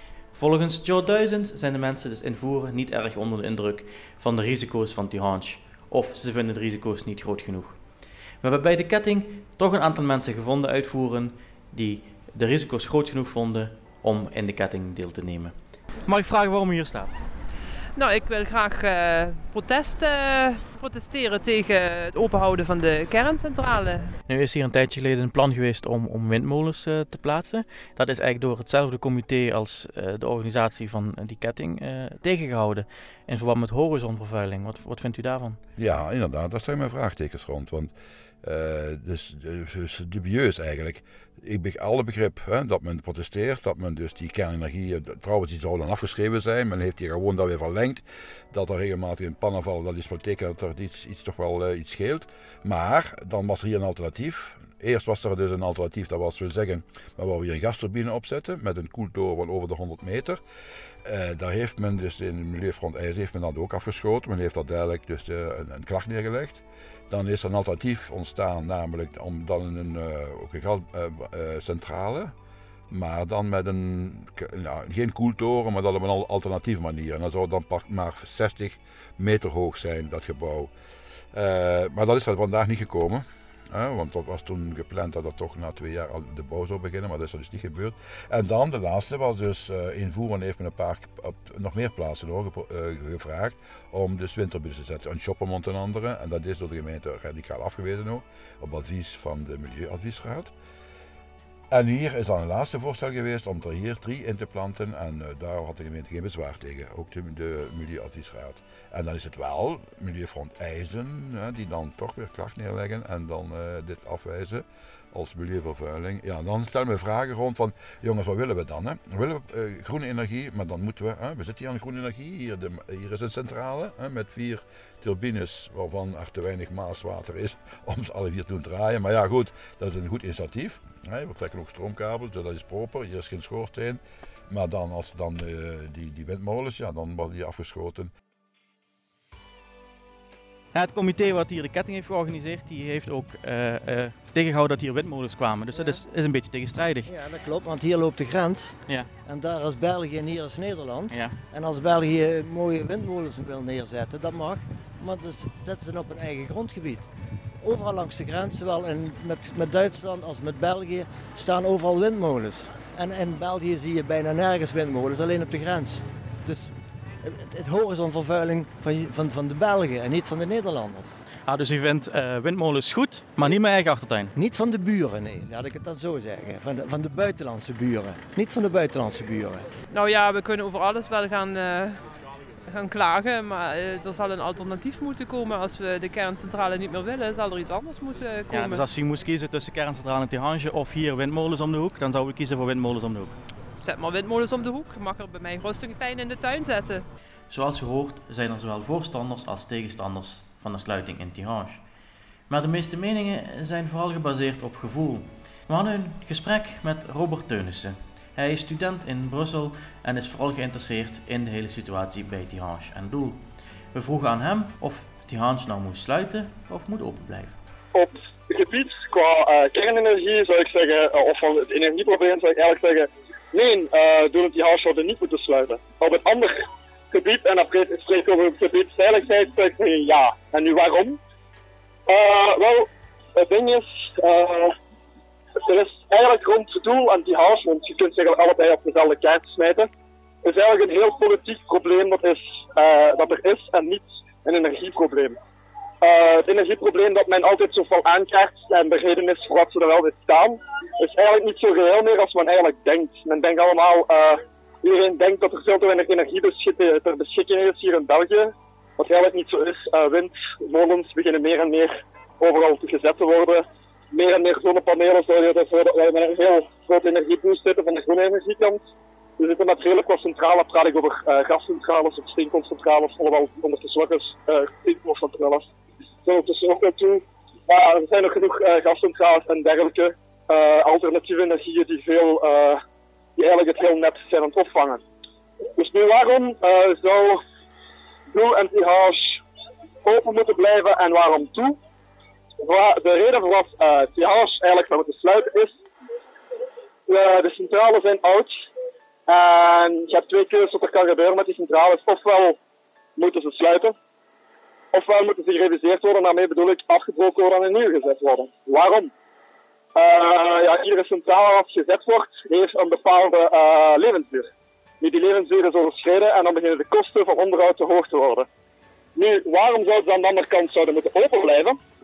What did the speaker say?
Volgens Joe Duizend zijn de mensen dus in Voeren niet erg onder de indruk van de risico's van Tihange. Of ze vinden de risico's niet groot genoeg. We hebben bij de ketting toch een aantal mensen gevonden uitvoeren die de risico's groot genoeg vonden om in de ketting deel te nemen. Mag ik vragen waarom u hier staat? Nou, ik wil graag uh, protest, uh, protesteren tegen het openhouden van de kerncentrale. Nu is hier een tijdje geleden een plan geweest om, om windmolens uh, te plaatsen. Dat is eigenlijk door hetzelfde comité als de organisatie van die ketting tegengehouden. In verband met horizonvervuiling. Wat, wat vindt u daarvan? Ja, inderdaad. Daar zijn mijn vraagtekens rond. Want dus, dus dubieus eigenlijk. Ik heb alle begrip hè, dat men protesteert, dat men dus die kernenergie, trouwens die zou dan afgeschreven zijn, men heeft die gewoon dan weer verlengd, dat er regelmatig in pannen vallen, dat is wel teken dat er iets, iets toch wel iets scheelt. Maar dan was er hier een alternatief, Eerst was er dus een alternatief, dat was wil zeggen, waar we hier een gasturbine opzetten met een koeltoren van over de 100 meter. Uh, daar heeft men dus in Milieufront IJs heeft men dat ook afgeschoten. Men heeft dat duidelijk dus eh, een, een, klacht neergelegd. Dan is er een alternatief ontstaan, namelijk om dan een, uh, ook een gascentrale. maar dan met een, nou, geen koeltoren, maar dat op een alternatieve manier. En dan zou dan maar 60 meter hoog zijn, dat gebouw. maar dat is er vandaag niet gekomen want dat was toen gepland dat dat toch na twee jaar al de bouw zou beginnen, maar dat is dus niet gebeurd. En dan de laatste was dus uh, invoeren heeft men een paar, op nog meer plaatsen hoor, uh, gevraagd om dus windturbines te zetten. Een Shoppermond en andere. En dat is door de gemeente radicaal afgewezen ook, op advies van de Milieuadviesraad. En hier is dan een laatste voorstel geweest om er hier drie in te planten. En uh, daar had de gemeente geen bezwaar tegen, ook de, de Milieuadviesraad. En dan is het wel Milieufront hè, die dan toch weer klacht neerleggen en dan uh, dit afwijzen als milieuvervuiling. Ja, dan stellen we vragen rond van, jongens, wat willen we dan? Hè? We willen uh, groene energie, maar dan moeten we, we zitten hier aan groene energie, hier, de, hier is een centrale met vier turbines, waarvan er te weinig maaswater is om ze alle vier te doen draaien. Maar ja, goed, dat is een goed initiatief. Hè. We trekken ook stroomkabels, dus dat is proper, hier is geen schoorsteen. Maar dan, als dan uh, die, die windmolens, ja, dan worden die afgeschoten het comité wat hier de ketting heeft georganiseerd, die heeft ook uh, uh, tegengehouden dat hier windmolens kwamen. Dus dat is, is een beetje tegenstrijdig. Ja, dat klopt, want hier loopt de grens. Ja. En daar is België en hier is Nederland. Ja. En als België mooie windmolens wil neerzetten, dat mag. Maar dus, dat is op een eigen grondgebied. Overal langs de grens, zowel in, met, met Duitsland als met België, staan overal windmolens. En in België zie je bijna nergens windmolens, alleen op de grens. Dus het, het horizonvervuiling van, van, van de Belgen en niet van de Nederlanders. Ah, dus u vindt uh, windmolens goed, maar niet mijn eigen achtertuin? Niet van de buren, nee. Laat ik het dan zo zeggen. Van de, van de buitenlandse buren. Niet van de buitenlandse buren. Nou ja, we kunnen over alles wel gaan, uh, gaan klagen. Maar uh, er zal een alternatief moeten komen. Als we de kerncentrale niet meer willen, zal er iets anders moeten komen. Ja, dus als u moest kiezen tussen kerncentrale in Tihange of hier windmolens om de hoek, dan zou u kiezen voor windmolens om de hoek? Zet maar windmolens om de hoek. Ik mag er bij mij rustig een pijn in de tuin zetten. Zoals je hoort zijn er zowel voorstanders als tegenstanders van de sluiting in Tihange. Maar de meeste meningen zijn vooral gebaseerd op gevoel. We hadden een gesprek met Robert Teunissen. Hij is student in Brussel en is vooral geïnteresseerd in de hele situatie bij Tihange en Doel. We vroegen aan hem of Tihange nou moet sluiten of moet open blijven. Op het gebied qua uh, kernenergie zou ik zeggen, uh, of van het energieprobleem zou ik eigenlijk zeggen, nee, uh, Doel en Tihange zouden niet moeten sluiten. Op het andere gebied, en dan spreek over het gebied veiligheid, zeg ik ja. En nu waarom? Wel, het ding is, er is eigenlijk rond het doel anti-house, want je kunt zeggen allebei op dezelfde kaart smijten, is eigenlijk een heel politiek probleem dat, is, uh, dat er is en niet een energieprobleem. Uh, het energieprobleem dat men altijd zo veel aankaart en de reden is voor wat ze er wel in staan, is eigenlijk niet zo reëel meer als men eigenlijk denkt. Men denkt allemaal, uh, iedereen denkt dat er veel te weinig energie ter beschikking is hier in België. Wat eigenlijk niet zo is. Windmolens beginnen meer en meer overal te gezet te worden. Meer en meer zonnepanelen dat met een heel grote energieboost zitten van de groene energiekant. We zitten met redelijk wat centrales, praat ik over uh, gascentrales of steenkoolcentrales, allemaal ondertussen ook eens uh, steenkoolcentrales. Zo tussen ook. Maar er zijn nog genoeg uh, gascentrales en dergelijke alternatieve energieën die veel die eigenlijk het heel net zijn aan het opvangen. Dus nu waarom zou Blue en TH open moeten blijven en waarom toe? De reden voor uh, TH eigenlijk zou moeten sluiten is, uh, de centrales zijn oud en je hebt twee keuzes wat er kan gebeuren met die centrales. Ofwel moeten ze sluiten, ofwel moeten ze gereviseerd worden, daarmee bedoel ik afgebroken worden en nieuw gezet worden. Waarom? Uh, ja, iedere centrale als gezet wordt, heeft een bepaalde levensduur. Nu, die levensduur is overschreden en dan beginnen de kosten van onderhoud te hoog te worden. Nu, waarom zouden ze aan de andere kant zouden moeten open blijven?